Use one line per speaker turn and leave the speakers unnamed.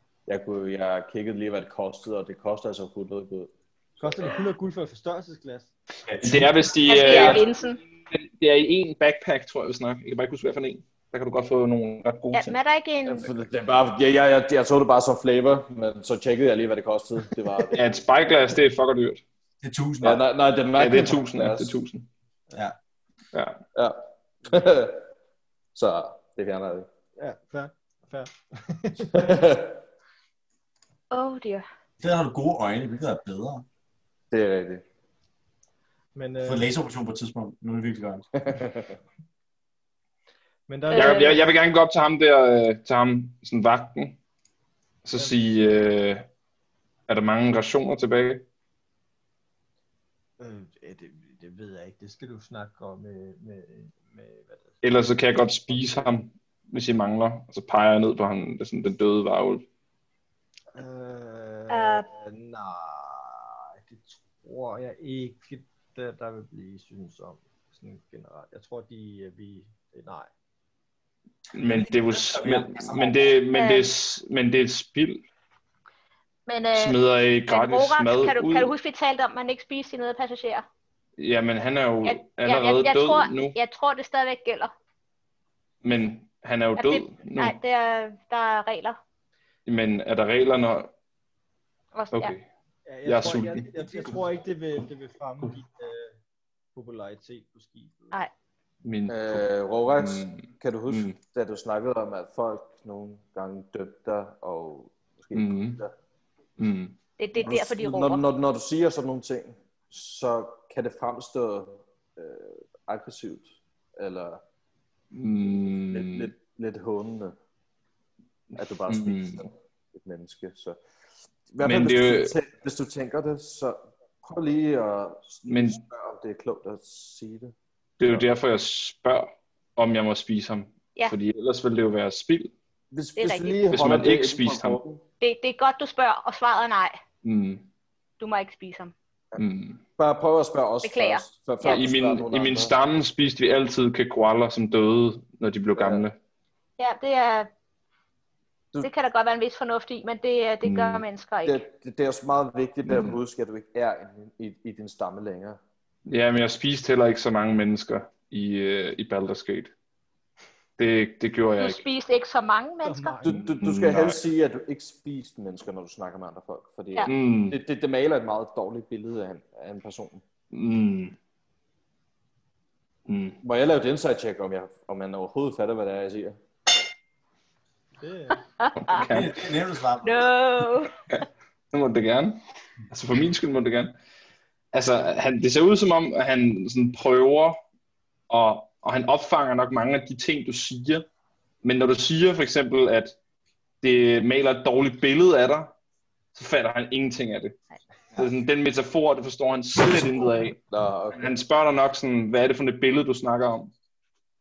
jeg, kunne, jeg kiggede lige, hvad det kostede, og det koster altså 100 gud.
Koster det 100 guld for et forstørrelsesglas?
Det er, hvis de...
Han
øh,
bliver Altså, linsen.
det er i en backpack, tror jeg, vi snakker. Jeg kan bare ikke huske, hvad for en. Der kan du godt få nogle ret gode
Ja,
ting.
men er der ikke en...
Det er bare, jeg, jeg, jeg, jeg så det bare som flavor, men så tjekkede jeg lige, hvad det kostede. Det var,
Ja, et spyglass, det er fucker dyrt.
Det er tusind.
ja, nej, nej, det
Ja,
var
det er 1000. Ja, det er 1000.
Ja.
Ja.
Ja. så det fjerner jeg ikke.
Ja, fair. fair.
Oh dear.
Der har du gode øjne, hvilket er bedre.
det er rigtigt.
Men,
Jeg
øh,
får en laseroperation på et tidspunkt. Nu er det virkelig godt.
men der
Jeg,
er
Øh.
jeg, jeg vil gerne gå op til ham der, øh, til ham, sådan vagten, så sige, øh, er der mange rationer tilbage?
øh, ja, det, det, ved jeg ikke. Det skal du snakke om med, med, med hvad det er.
Ellers så kan jeg godt spise ham, hvis I mangler. Og så peger jeg ned på ham, det er sådan den døde varvel.
Øh, nej, det tror jeg ikke, der, der vil blive synes om sådan generelt. Jeg tror, de øh, vi... Nej.
Men det er jo, s- men, men, det, men, det, er, s- men det er spild.
Men, øh,
Smider I
men
gratis
Morak,
mad
kan du,
ud?
kan du huske, vi talte om, at man ikke spiser sine medpassagerer?
Jamen, han er jo
Jeg-
allerede
jeg, jeg,
død
tror,
nu.
jeg tror, det stadigvæk gælder.
Men han er jo
Er
død
det-
nu.
Nej, det er, der er regler.
Men er der regler, når...
Også,
Okay.
ja.
Ja,
Jeg er
tror, jeg, jeg,
sulten.
jeg, jeg, tror ikke, det vil, det vil fremme din øh, popularitet på skibet.
Nej.
Min...
øh, Rorax,
Mm.
kan du huske,
Mm.
mm. da du snakkede om, at folk nogle gange dømte dig, og måske
Mm.
mm. dig?
Mm.
Det, det er derfor, de
når,
råber.
når, når du siger sådan nogle ting, så kan det fremstå øh, aggressivt, eller
Mm.
lidt, lidt, lidt hånende, at du bare
Mm.
spiser et menneske. Så, I hvert
Men
fald, hvis,
det er
du,
jo-
tæ- hvis du tænker det, så prøv lige at
Men-
Men... spørge, om det er klogt at sige det.
Det er jo derfor, jeg spørger, om jeg må spise ham.
Ja.
Fordi ellers ville det jo være spild.
Hvis,
Det er
hvis, vi
rigtigt.
lige
Hvis
holder
man
det
ikke
inden for
spiste ham.
kroppen,
Det, det er godt, du spørger, og svaret er nej.
Mm.
Du må ikke spise ham.
Mm.
Bare prøv at spørge os
Beklager.
først. Før,
Ja.
før
I
du spørger
min,
nogen
I min
andre.
stamme spiste vi altid kekwaller, som døde, når de blev
Ja.
gamle.
Ja, det er...
Du-
Det kan der godt være en vis fornuft i, men det, øh, det gør
Mm.
mennesker ikke.
Det, det, det er også meget vigtigt at
Mm.
huske, at du ikke er i, i, i din stamme længere.
Ja, men jeg spiste heller ikke så mange mennesker i, øh, i Baldur's Gate. Det, det gjorde jeg
Du
ikke.
spiste ikke så mange mennesker.
Du, du, du skal
Mm, Nej.
helst sige, at du ikke spiser mennesker, når du snakker med andre folk, fordi
Ja.
ja.
Mm.
det, det, det maler et meget dårligt billede af en, af en person.
Mm. Mm.
Må jeg lave et insight check, om jeg, om man overhovedet fatter, hvad det er, jeg siger?
Det,
Det
Ah.
Okay.
er- det er nemt at svare på.
No!
Det må det gerne. Altså for min skyld må det gerne. Altså, han, det ser ud som om, at han sådan prøver at, og han opfanger nok mange af de ting, du siger. Men når du siger for eksempel, at det maler et dårligt billede af dig, så fatter han ingenting af det. Så sådan, den metafor, det forstår han slet intet af.
Nå, okay.
Men Han spørger dig nok sådan, hvad er det for et billede, du snakker om?